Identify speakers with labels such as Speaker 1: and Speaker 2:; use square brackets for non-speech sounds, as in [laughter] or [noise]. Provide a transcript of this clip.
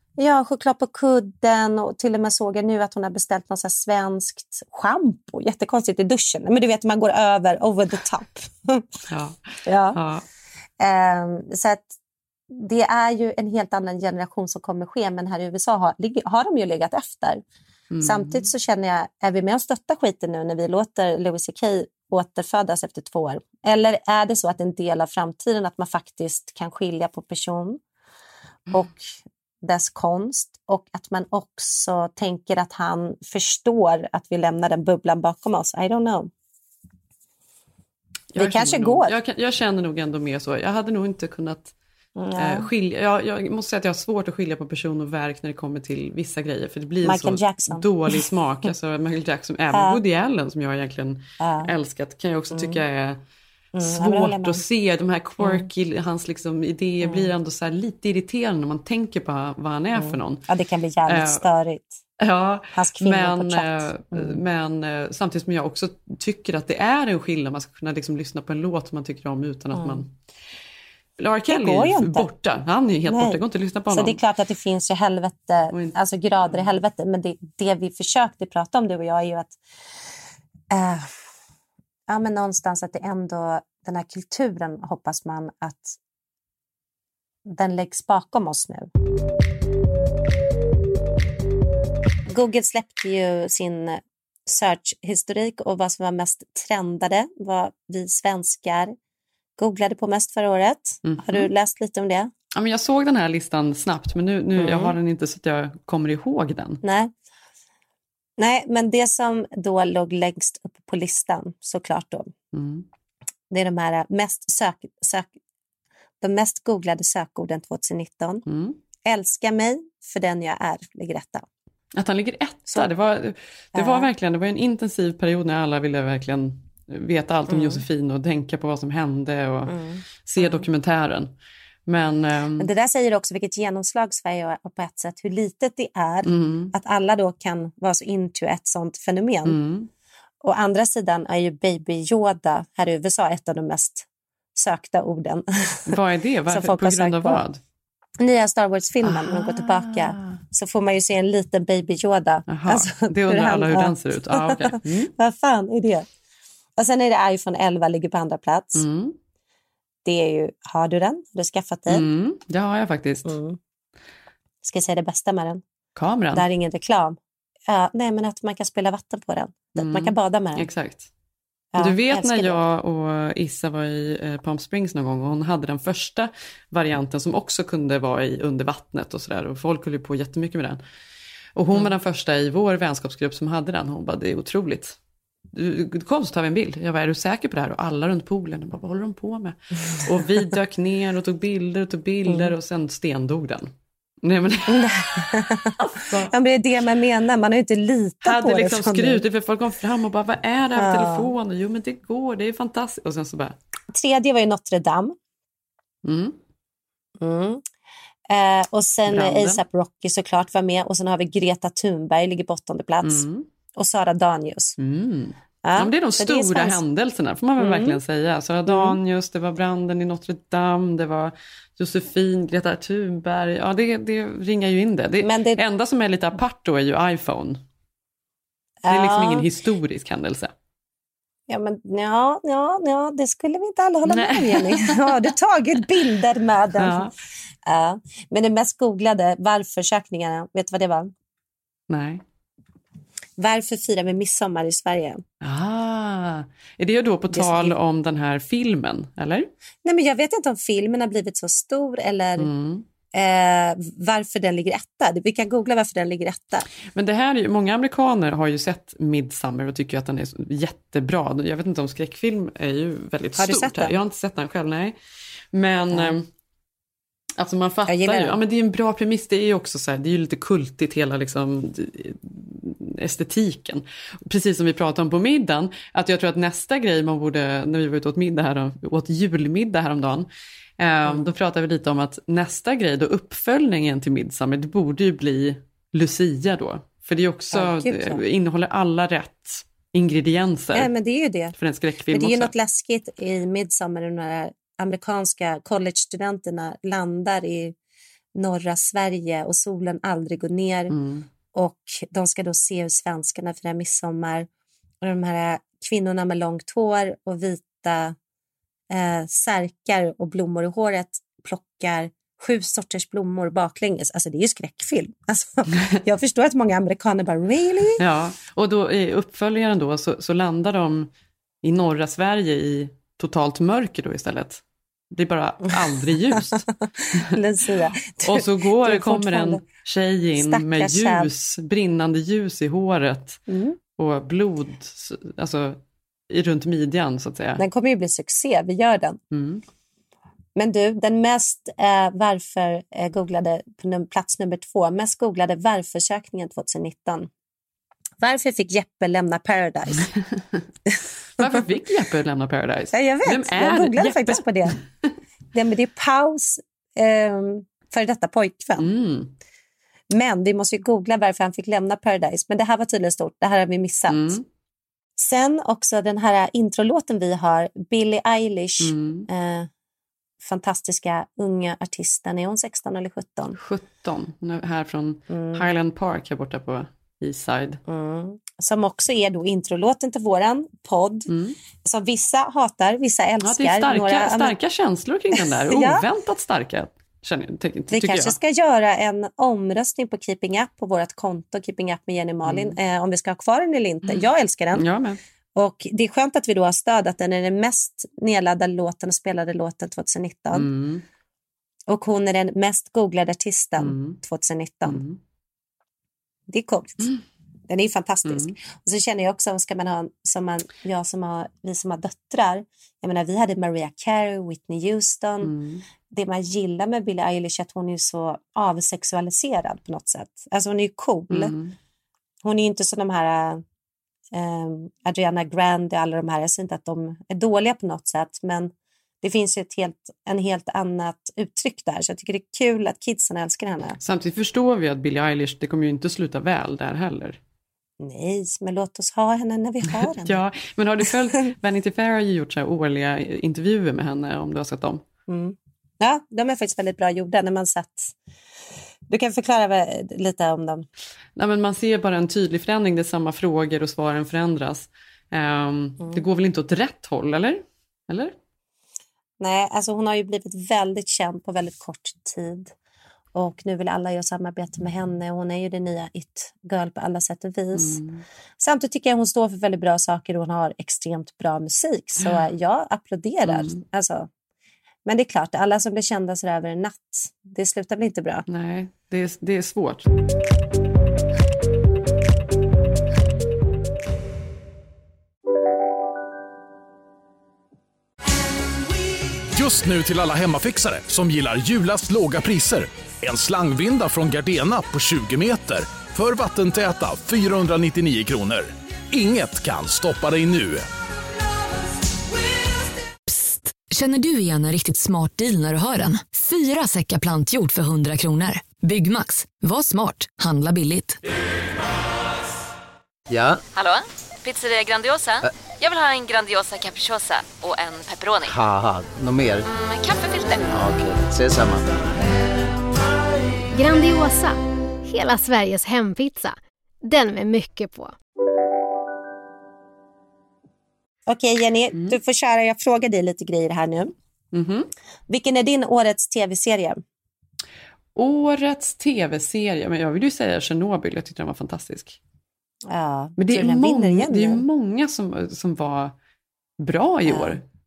Speaker 1: Ja, choklad på kudden och till och med såg jag nu att hon har beställt något svenskt schampo. Jättekonstigt i duschen. Men du vet, man går över, over the top.
Speaker 2: Ja. [laughs]
Speaker 1: ja.
Speaker 2: Ja.
Speaker 1: Ehm, så att det är ju en helt annan generation som kommer ske, men här i USA har, har de ju legat efter.
Speaker 2: Mm.
Speaker 1: Samtidigt så känner jag, är vi med och stöttar skiten nu när vi låter Louis CK återfödas efter två år? Eller är det så att en del av framtiden att man faktiskt kan skilja på person och dess konst och att man också tänker att han förstår att vi lämnar den bubblan bakom oss? I don't know.
Speaker 2: Jag
Speaker 1: det kanske
Speaker 2: känner
Speaker 1: går.
Speaker 2: Nog, jag, jag känner nog ändå mer så. Jag hade nog inte kunnat
Speaker 1: Nej.
Speaker 2: eh, skilja. Jag, jag måste säga att jag har svårt att skilja på person och verk när det kommer till vissa grejer. För det blir en
Speaker 1: Michael
Speaker 2: så
Speaker 1: Jackson.
Speaker 2: dålig smak. [laughs] Alltså Michael Jackson, även
Speaker 1: Ja.
Speaker 2: Woody Allen som jag egentligen
Speaker 1: Ja.
Speaker 2: älskat kan jag också tycka är
Speaker 1: Mm,
Speaker 2: svårt.
Speaker 1: Mm.
Speaker 2: att se. De här quirky, hans liksom idéer blir ändå så lite irriterande när man tänker på vad han är för någon.
Speaker 1: Ja, det kan bli jävligt
Speaker 2: Eh,
Speaker 1: störigt.
Speaker 2: Ja,
Speaker 1: Hans
Speaker 2: men, eh, men samtidigt som jag också tycker att det är en skillnad. Man ska kunna liksom lyssna på en låt som man tycker om utan att man... Lara Kelly är borta. Han är helt
Speaker 1: Nej.
Speaker 2: borta. Det går inte att lyssna på
Speaker 1: Så
Speaker 2: honom.
Speaker 1: det är klart att det finns ju helvete, alltså grader i helvete. Men det, det vi försökte prata om du och jag är ju att eh, ja, men någonstans att det ändå, den här kulturen hoppas man att den läggs bakom oss nu. Google släppte ju sin search-historik och vad som var mest trendade, vad vi svenskar googlade på mest förra året. Har du läst lite om det?
Speaker 2: Ja, men jag såg den här listan snabbt men nu, nu
Speaker 1: Mm.
Speaker 2: jag har den inte så att jag kommer ihåg den.
Speaker 1: Nej. Nej, men det som då låg längst upp på listan såklart då,
Speaker 2: Mm.
Speaker 1: det är de här mest sök, sök, de mest googlade sökorden 2019.
Speaker 2: Mm.
Speaker 1: Älska mig för den jag är, ligger etta.
Speaker 2: Att han ligger etta,
Speaker 1: Så-
Speaker 2: det, var, det var verkligen det var en intensiv period när alla ville verkligen veta allt om
Speaker 1: Mm.
Speaker 2: Josefin och tänka på vad som hände och se dokumentären. Men, ehm,
Speaker 1: Men det där säger också vilket genomslag Sverige har på ett sätt, hur litet det är
Speaker 2: mm,
Speaker 1: att alla då kan vara så into ett sånt fenomen.
Speaker 2: mm,
Speaker 1: Å andra sidan är ju Baby Yoda här i USA ett av de mest sökta orden. [laughs]
Speaker 2: vad är det? Varför, på grund av
Speaker 1: på.
Speaker 2: vad?
Speaker 1: Nya Star Wars-filmen, när de går
Speaker 2: Ah.
Speaker 1: tillbaka, så får man ju se en liten Baby Yoda.
Speaker 2: Jaha,
Speaker 1: Alltså,
Speaker 2: det undrar alla hur den ser ut. Ah, okej. [laughs] mm.
Speaker 1: Vad fan är det? Och sen är det iPhone 11 ligger på andra plats.
Speaker 2: Mm.
Speaker 1: Det är ju, har du den? Har du skaffat dig?
Speaker 2: Mm, det har jag faktiskt.
Speaker 1: Mm. Ska jag säga det bästa med den?
Speaker 2: Kameran.
Speaker 1: Det här är ingen reklam. Ja, nej, men att man kan spela vatten på den.
Speaker 2: Mm.
Speaker 1: Man kan bada med den.
Speaker 2: Exakt.
Speaker 1: Ja,
Speaker 2: du vet
Speaker 1: älskar
Speaker 2: när
Speaker 1: det.
Speaker 2: jag och Issa var i eh, Palm Springs någon gång och hon hade den första varianten som också kunde vara i under vattnet och sådär och folk höll ju på jättemycket med den. Och hon
Speaker 1: Mm.
Speaker 2: var den första i vår vänskapsgrupp som hade den. Hon bara, det är otroligt. Kom så tar vi en bild. Jag bara, är du säker på det här? Och alla runt poolen, bara, vad håller de på med? Och vi dök ner och tog bilder och tog bilder
Speaker 1: Mm.
Speaker 2: och sen stendog den. Nej, men, [laughs]
Speaker 1: Ja, men det är det man menar, man har ju inte litat på
Speaker 2: hade
Speaker 1: det.
Speaker 2: liksom skrutit för folk kom fram och bara, vad är det här för
Speaker 1: Ja.
Speaker 2: telefon? Och, jo men det går, det är fantastiskt. Och sen så bara,
Speaker 1: Tredje var ju Notre Dame.
Speaker 2: mm,
Speaker 1: Mm. Eh, och sen
Speaker 2: Branden.
Speaker 1: ASAP Rocky såklart var med. Och sen har vi Greta Thunberg, ligger på åttonde plats.
Speaker 2: mm,
Speaker 1: Och Sara Danius.
Speaker 2: mm.
Speaker 1: Ja,
Speaker 2: Ja, det är de
Speaker 1: så
Speaker 2: stora
Speaker 1: svenskt.
Speaker 2: händelserna, får man väl
Speaker 1: Mm.
Speaker 2: verkligen säga. Sara Danius, det var branden i Notre Dame, det var Josefin, Greta Thunberg. Ja, det, det ringar ju in det. Det,
Speaker 1: Men det-
Speaker 2: enda som är lite apart då är ju iPhone. Det är liksom
Speaker 1: Ja.
Speaker 2: ingen historisk händelse.
Speaker 1: Ja, men, ja, ja, ja, det skulle vi inte alla hålla med om, Jenny. [laughs] Har du tagit bilder med den?
Speaker 2: Ja.
Speaker 1: Ja. Men det mest googlade varför-sökningarna, vet du vad det var?
Speaker 2: Nej.
Speaker 1: Varför firar vi midsommar i Sverige?
Speaker 2: Ah, är det då på
Speaker 1: Det är
Speaker 2: tal om den här filmen, eller?
Speaker 1: Nej, men jag vet inte om filmen har blivit så stor eller
Speaker 2: Mm.
Speaker 1: eh, varför den ligger etta. Vi kan googla varför den ligger etta.
Speaker 2: Men det här är ju, många amerikaner har ju sett Midsummer och tycker att den är jättebra. Jag vet inte om skräckfilm är ju väldigt
Speaker 1: Har du
Speaker 2: stort
Speaker 1: sett
Speaker 2: här.
Speaker 1: den?
Speaker 2: Jag har inte sett den själv, nej. Men
Speaker 1: Ja.
Speaker 2: Alltså man fattar ju, ja men det är en bra premiss, det är ju också så här, det är ju lite kultigt hela liksom estetiken. Precis som vi pratade om på middagen, att jag tror att nästa grej man borde, när vi var ute åt middag här, åt julmiddag häromdagen, eh,
Speaker 1: Mm.
Speaker 2: då pratade vi lite om att nästa grej, då uppföljningen till Midsummer, det borde ju bli Lucia då. För det är också,
Speaker 1: Ja,
Speaker 2: det innehåller alla rätt ingredienser
Speaker 1: Ja, men det är ju det.
Speaker 2: för en skräckfilm
Speaker 1: Men det är ju
Speaker 2: också.
Speaker 1: något läskigt i när här amerikanska collegestudenterna landar i norra Sverige och solen aldrig går ner.
Speaker 2: Mm.
Speaker 1: Och de ska då se hur svenskarna firar midsommar. Och de här kvinnorna med långt hår och vita eh, särkar och blommor i håret plockar sju sorters blommor baklänges. Alltså det är ju skräckfilm. Alltså, [laughs] jag förstår att många amerikaner bara really?
Speaker 2: Ja, och då i uppföljaren då så, så landar de i norra Sverige i totalt mörker då istället. Det är bara aldrig ljust. [laughs]
Speaker 1: Lucia. Du-
Speaker 2: och så
Speaker 1: du
Speaker 2: går,
Speaker 1: är
Speaker 2: kommer en tjej in med ljus, brinnande ljus i håret
Speaker 1: Mm.
Speaker 2: och blod alltså, i runt midjan så att säga.
Speaker 1: Den kommer ju bli succé, vi gör den.
Speaker 2: Mm.
Speaker 1: Men du, den mest eh, varför eh, googlade på num- plats nummer två, mest googlade varför-sökningen 2019. Varför fick Jeppe lämna Paradise? [laughs]
Speaker 2: Varför fick Jeppe lämna Paradise?
Speaker 1: Ja, jag vet,
Speaker 2: Vem är
Speaker 1: jag googlade
Speaker 2: Jeppe?
Speaker 1: faktiskt på det. [laughs] det, men det är paus eh, för detta pojkvän.
Speaker 2: Mm.
Speaker 1: Men vi måste ju googla varför han fick lämna Paradise. Men det här var tydligen stort, det här har vi missat.
Speaker 2: Mm.
Speaker 1: Sen också den här introlåten vi har, Billie Eilish.
Speaker 2: Mm.
Speaker 1: Eh, fantastiska unga artisten. Är hon 16 eller 17?
Speaker 2: 17, hon är här från
Speaker 1: Mm.
Speaker 2: Highland Park här borta på Eastside.
Speaker 1: Mm. Som också är då introlåten till våran podd. Som vissa hatar, vissa
Speaker 2: Mm. Ja,
Speaker 1: älskar.
Speaker 2: det är starka,
Speaker 1: Några-
Speaker 2: starka känslor kring den där. [laughs]
Speaker 1: Ja.
Speaker 2: Oväntat starka, känner, ty,
Speaker 1: Vi kanske
Speaker 2: jag.
Speaker 1: ska göra en omröstning på Keeping Up på vårt konto, Keeping Up med Jenny Malin, eh, om vi ska ha kvar den eller inte. Jag älskar den.
Speaker 2: Mm. Ja, men.
Speaker 1: Och det är skönt att vi då har stöd att den är den mest nedladdade låten och spelade låten 2019.
Speaker 2: Mm.
Speaker 1: Och hon är den mest googlade artisten
Speaker 2: Mm.
Speaker 1: 2019.
Speaker 2: Mm.
Speaker 1: Det är coolt. Den är ju fantastisk.
Speaker 2: Mm.
Speaker 1: Och så känner jag också, ska man ha, som man, jag som har, vi som har döttrar, jag menar vi hade Mariah Carey, Whitney Houston.
Speaker 2: Mm.
Speaker 1: Det man gillar med Billie Eilish är att hon är så avsexualiserad på något sätt. Alltså hon är ju cool.
Speaker 2: Mm.
Speaker 1: Hon är ju inte som de här eh, Adriana Grande och alla de här. Jag säger inte att de är dåliga på något sätt, men det finns ju ett helt, en helt annat uttryck där. Så jag tycker det är kul att kidsen älskar henne.
Speaker 2: Samtidigt förstår vi att Billie Eilish, det kommer ju inte sluta väl där heller.
Speaker 1: Nej, men låt oss ha henne när vi har [laughs] henne.
Speaker 2: Ja, men har du följt, [laughs] Vanity Fair har ju gjort så årliga intervjuer med henne om du har sett dem.
Speaker 1: Mm. Ja, de är faktiskt väldigt bra gjorda när man satt... Du kan förklara lite om dem.
Speaker 2: Nej, men man ser bara en tydlig förändring, det är samma frågor och svaren förändras. Ehm,
Speaker 1: Mm.
Speaker 2: Det går väl inte åt rätt håll, eller? Eller?
Speaker 1: Nej, alltså hon har ju blivit väldigt känd på väldigt kort tid. Och nu vill alla göra samarbete med henne. Hon är ju den nya it-girl på alla sätt och vis.
Speaker 2: Mm.
Speaker 1: Samtidigt tycker jag hon står för väldigt bra saker och hon har extremt bra musik. Så
Speaker 2: Ja.
Speaker 1: jag applåderar.
Speaker 2: Mm.
Speaker 1: Alltså. Men det är klart, alla som blir kända så över en natt, det slutar väl inte bra.
Speaker 2: Nej, det är, det är svårt.
Speaker 3: Just nu till alla hemmafixare som gillar julast låga priser. En slangvinda från Gardena på 20 meter för vattentäta 499 kronor. Inget kan stoppa dig nu. Psst!
Speaker 4: Känner du igen en riktigt smart deal när du hör den? Fyra säckar plantjord för 100 kronor. Byggmax. Var smart. Handla billigt.
Speaker 5: Ja,
Speaker 6: Hallå? Pizzeria Grandiosa? Jag vill ha en Grandiosa capriciosa och en pepperoni.
Speaker 5: något mer?
Speaker 6: Med kaffefilter.
Speaker 5: Ja, Okej, ses samma.
Speaker 7: Grandiosa, hela Sveriges hempizza. Den med mycket på.
Speaker 1: Okej Jenny,
Speaker 2: Mm.
Speaker 1: du får köra. Jag frågar dig lite grejer här nu.
Speaker 2: Mhm.
Speaker 1: Vilken är din årets tv-serie?
Speaker 2: Årets tv-serie, men jag vill ju säga Tjernobyl, jag tyckte den var fantastisk.
Speaker 1: Ja,
Speaker 2: Men det är, många,
Speaker 1: igen
Speaker 2: det är många som, som var bra i år,